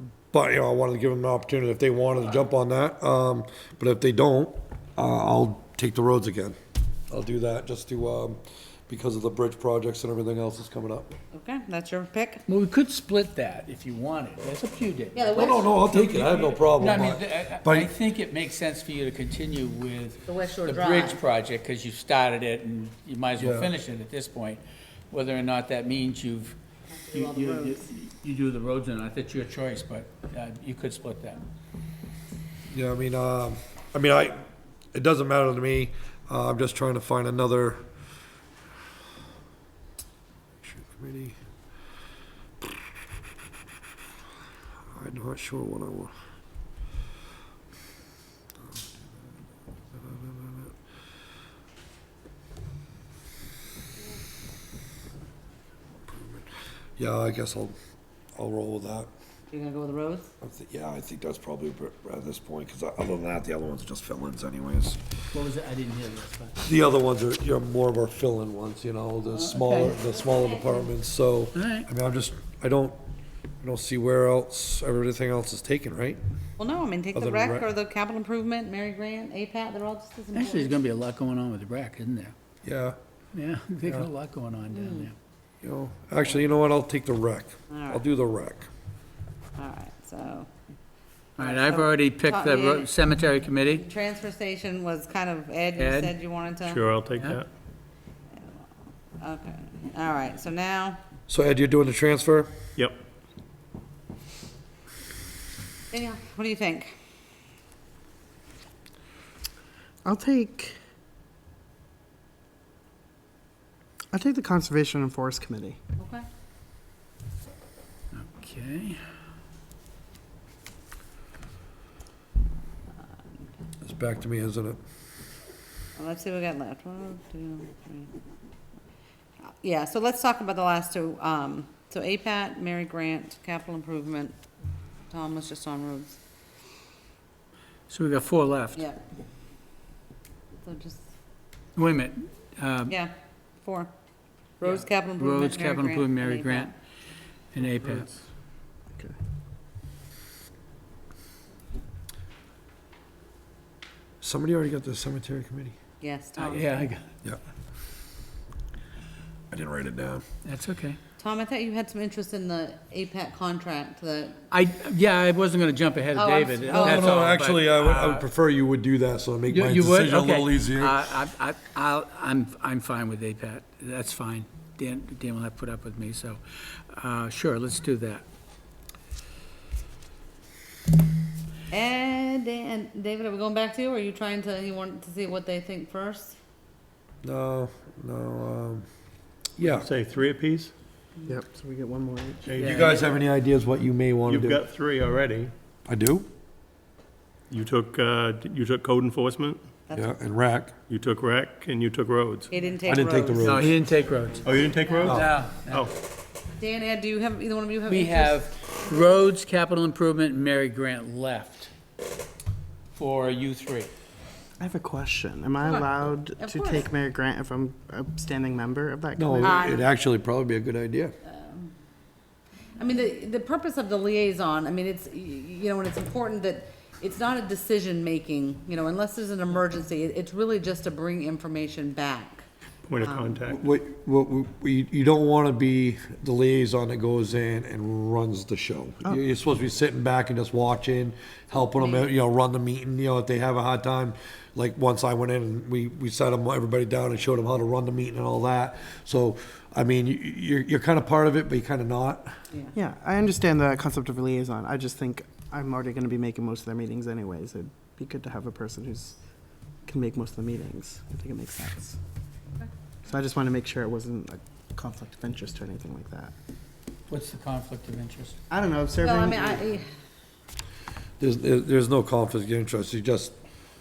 but, you know, I wanted to give them an opportunity if they wanted to jump on that. Um, but if they don't, uh, I'll take the roads again. I'll do that just to, um, because of the bridge projects and everything else that's coming up. Okay, that's your pick? Well, we could split that if you wanted. That's up to you, Dave. Yeah, No, the no, West, no, I'll take it. I have no problem. No, I mean, but- I- I- I But, think it makes sense for you to continue with. The West Shore The bridge Drive. project, because you've started it and you might as well Yeah. finish it at this point. Whether or not that means you've, do you, all the you, you- roads. you do the roads or not, that's your choice, but uh, you could split that. yeah, I mean, um, I mean, I, it doesn't matter to me. Uh, I'm just trying to find another. Shoot, committee. I'm not sure what I want. Yeah, I guess I'll, I'll roll with that. you're gonna go with the roads? I thi- Yeah, I think that's probably a bit- at this point, because other than that, the other ones are just fill-ins anyways. What was it? I didn't hear that. The other ones are, you know, more of our fill-in ones, you know, Oh, the smaller, the smaller departments, so. Alright. I mean, I'm just, I don't, I don't see where else, everything else is taken, right? Well, no, I mean, take Other the than rec. rec or the capital improvement, Mary Grant, APAT, they're all just as Actually, there's important. gonna be a lot going on with the rec, isn't there? Yeah, Yeah, they got a lot going on down Hmm. there. you know, actually, you know what, I'll take the rec. I'll Alright. do the rec. All right, so, All right, I've already picked the ro- cemetery committee. transfer station was kind of, Ed, you Ed? said you wanted to? Sure, I'll take Yeah. that. Okay, all right, so now, So Ed, you're doing the transfer? Yep. Danielle, what do you think? I'll take. I'll take the Conservation and Forest Committee. Okay. Okay. It's back to me, isn't it? Well, Let's see what we got left. One, two, three. Yeah, so let's talk about the last two. Um, so APAT, Mary Grant, capital improvement. Tom was just on roads. So we got four left. Yeah. So just, Wait a minute. um, yeah, four. Roads, capital improvement. Roads, Mary capital improvement, Mary and Grant, and APAT. Okay. Somebody already got the cemetery committee? APAT. Yes, Uh, Tom. Yeah, I got, Yeah. I didn't write it down. that's okay. Tom, I thought you had some interest in the APAT contract, the, I, yeah, I wasn't gonna jump ahead Oh, of I'm David. s- No, Oh, that's no, all, but, actually, I would, I would uh, prefer you would do that, so I make You my you would? decision a little Okay. easier. Uh, I, I, I'll, I'm, I'm fine with APAT. That's fine. Dan, Dan will have put up with me, so, uh, sure, let's do that. and, and, eh, David, are we going back to you? Or are you trying to, you want to see what they think first? No, no, um, yeah. Say three apiece? Yep, so we get one more each. You Yeah. guys have any ideas what you may want to You've do? got three already. I do, You took, uh, you took code enforcement, yeah, and rack. you took rec, and you took roads. He didn't I take roads. didn't take the No, roads. he didn't take roads. Oh, you didn't take roads? No. Oh, Dan, Ed, do you have, either one of you have We interest? have roads, capital improvement, and Mary Grant left for you three. I have a question. Am I Sure. allowed Of to course. take Mayor Grant if I'm a standing member of that No, committee? Uh, it'd actually probably be a good idea. I mean, the, the purpose of the liaison, I mean, it's, y- you know, and it's important that it's not a decision-making, you know, unless there's an emergency, it- it's really just to bring information back. point of Um, contact. What, what, you, you don't want to be the liaison that goes in and runs the show. You're you're supposed to be sitting back and just watching, helping them, you know, run the meeting, you know, if they have a hard time. Like, once I went in and we, we sat them, everybody down and showed them how to run the meeting and all that. So, I mean, you, you're, you're kind of part of it, but you're kind of not. Yeah, I understand the concept of liaison. I just think I'm already going to be making most of their meetings anyways. It'd be good to have a person who's, can make most of the meetings. I think it makes sense. So I just want to make sure it wasn't a conflict of interest or anything like that. What's the conflict of interest? I don't know, serving. Well, I mean, I, There's, there- there's no conflict of interest, you just,